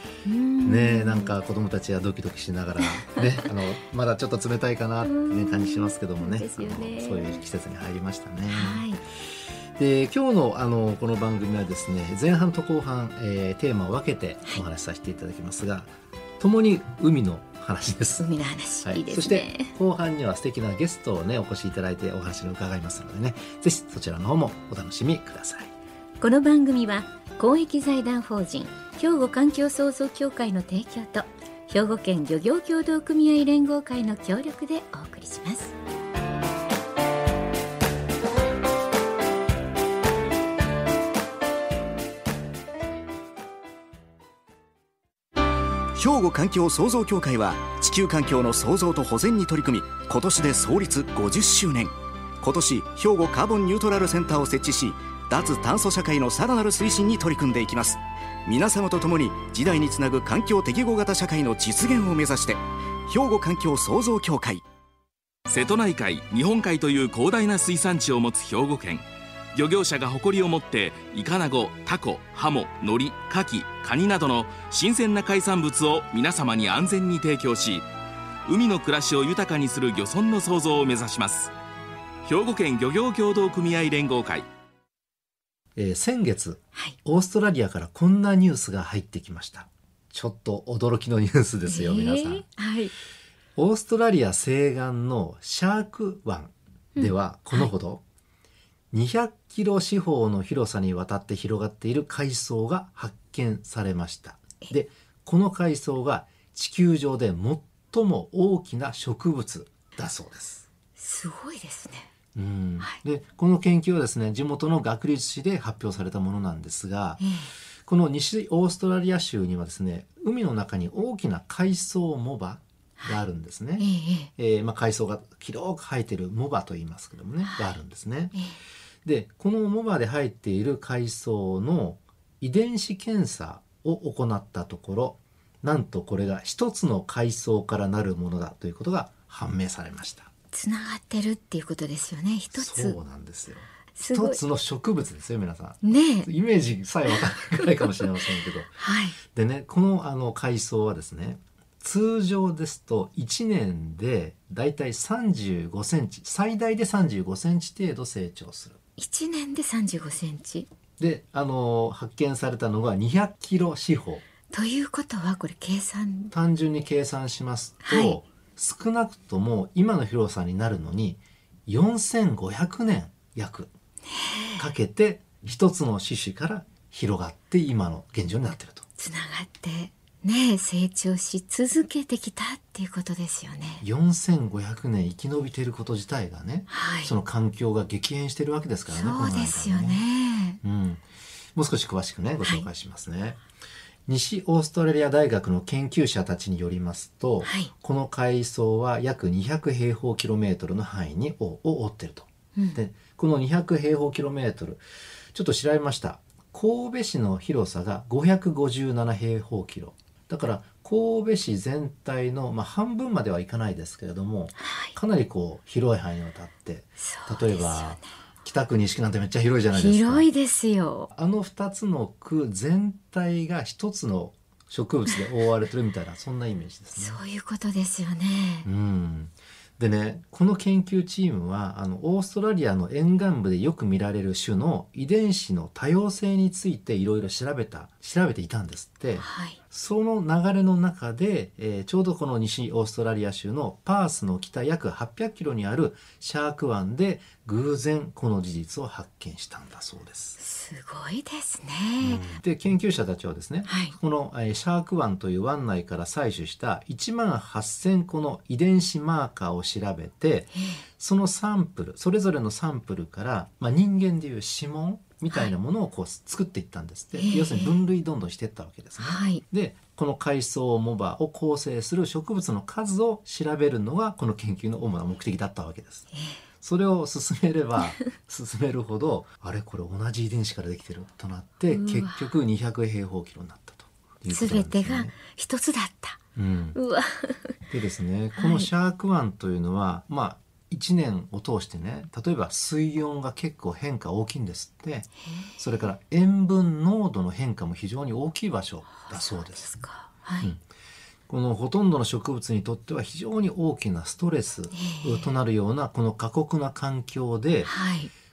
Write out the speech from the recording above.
うんねえなんか子供たちはドキドキし ながら、ね、あのまだちょっと冷たいかなっていう感じしますけどもねうんですよねあのそういう季節に入りましたね。はい。で今日のあのこの番組はですね前半と後半、えーテーマを分けてお話しさせていただきますが、共に海の話です。海の話、、はいいい、でそしすてね。後半には素敵なゲストをねお越しいただいてお話を伺いますのでねぜひそちらの方もお楽しみください。この番組は公益財団法人兵庫環境創造協会の提供と兵庫県漁業協同組合連合会の協力でお送りします。兵庫環境創造協会は地球環境の創造と保全に取り組み今年で創立50周年今年兵庫カーボンニュートラルセンターを設置し脱炭素社会のさらなる推進に取り組んでいきます皆様と共に時代につなぐ環境適合型社会の実現を目指して兵庫環境創造協会瀬戸内海日本海という広大な水産地を持つ兵庫県漁業者が誇りを持ってイカナゴタコハモノリカキカニなどの新鮮な海産物を皆様に安全に提供し海の暮らしを豊かにする漁村の創造を目指します兵庫県漁業協同組合連合会えー先月はい。オーストラリアからこんなニュースが入ってきました。ちょっと驚きのニュースですよ、えー皆さん。はい。オーストラリア西岸のシャーク湾ではこのほど200キロ四方の広さにわたって広がっている海藻が発見されました。で、この海藻が地球上で最も大きな植物だそうです。すごいですね。うんはでこの研究はですね地元の学術誌で発表されたものなんですが、ええこの西オーストラリア州にはですね海の中に大きな海藻藻場があるんですね。えええーまあ、海藻が広く生えてるモバと言いますけどもね、があるんですねええ。でこのモバで生えている海藻の遺伝子検査を行ったところなんとこれが一つの海藻からなるものだということが判明されました。つながってるっていうことですよね。一つそう。なんですよす一ごい。つの植物ですよ皆さねん。え。イメージさえわからないくらいかもしれませんけど。はい。でねこのあの海藻はですね通常ですと1年でだいたい35センチ最大で35センチ程度成長する。一年で35センチ。であの発見されたのが200キロ四方ということはこれ計算単純に計算しますと、はい少なくとも今の広さになるのに4500年約かけて一つの種子から広がって今の現状になっていると。つながってねえ成長し続けてきたっていうことですよね。 4500年生き延びていること自体がね、はい。その環境が激変してるわけですからね。そうですよこの中で。ね。うん。もう少し詳しくね、ご紹介しますね。西オーストラリア大学の研究者たちによりますと、はいこの海藻は約200平方キロメートルの範囲にをを覆ってると。うんで、この200平方キロメートル、ちょっと調べました。神戸市の広さが557平方キロ。だから神戸市全体の、まあ、半分まではいかないですけれども、はい。かなりこう広い範囲にわたってそう例でえすよば北区西区なんてめっちゃ広いじゃないですか広いですよ。あの2つの区全体が1つの植物で覆われてるみたいなそんなイメージですね。そういうことですよねう。んでねこの研究チームはあのオーストラリアの沿岸部でよく見られる種の遺伝子の多様性についていろいろ調べた調べていたんですって。はい。その流れの中で、えーちょうどこの西オーストラリア州のパースの北約800キロにあるシャーク湾で偶然この事実を発見したんだそうです。すごいですね。で研究者たちはですね、はいこの、えーシャーク湾という湾内から採取した1万8,000個の遺伝子マーカーを調べてそのサンプルそれぞれのサンプルから、まあ、人間でいう指紋みたいなものをこう作っていったんですって、ええ要するに分類どんどんしていったわけですね。はい。でこの海藻モバを構成する植物の数を調べるのがこの研究の主な目的だったわけです。それを進めれ ば進めるほどあれこれ同じ遺伝子からできてるとなってうわ結局200平方キロになったということな全んです、ね。てが一つだったうん、うわでですねはいこのシャークワンというのは、まあ1年を通してね例えば水温が結構変化大きいんですってそれから塩分濃度の変化も非常に大きい場所だそうで。ですすかはい、うんこのほとんどの植物にとっては非常に大きなストレスとなるようなこの過酷な環境ではい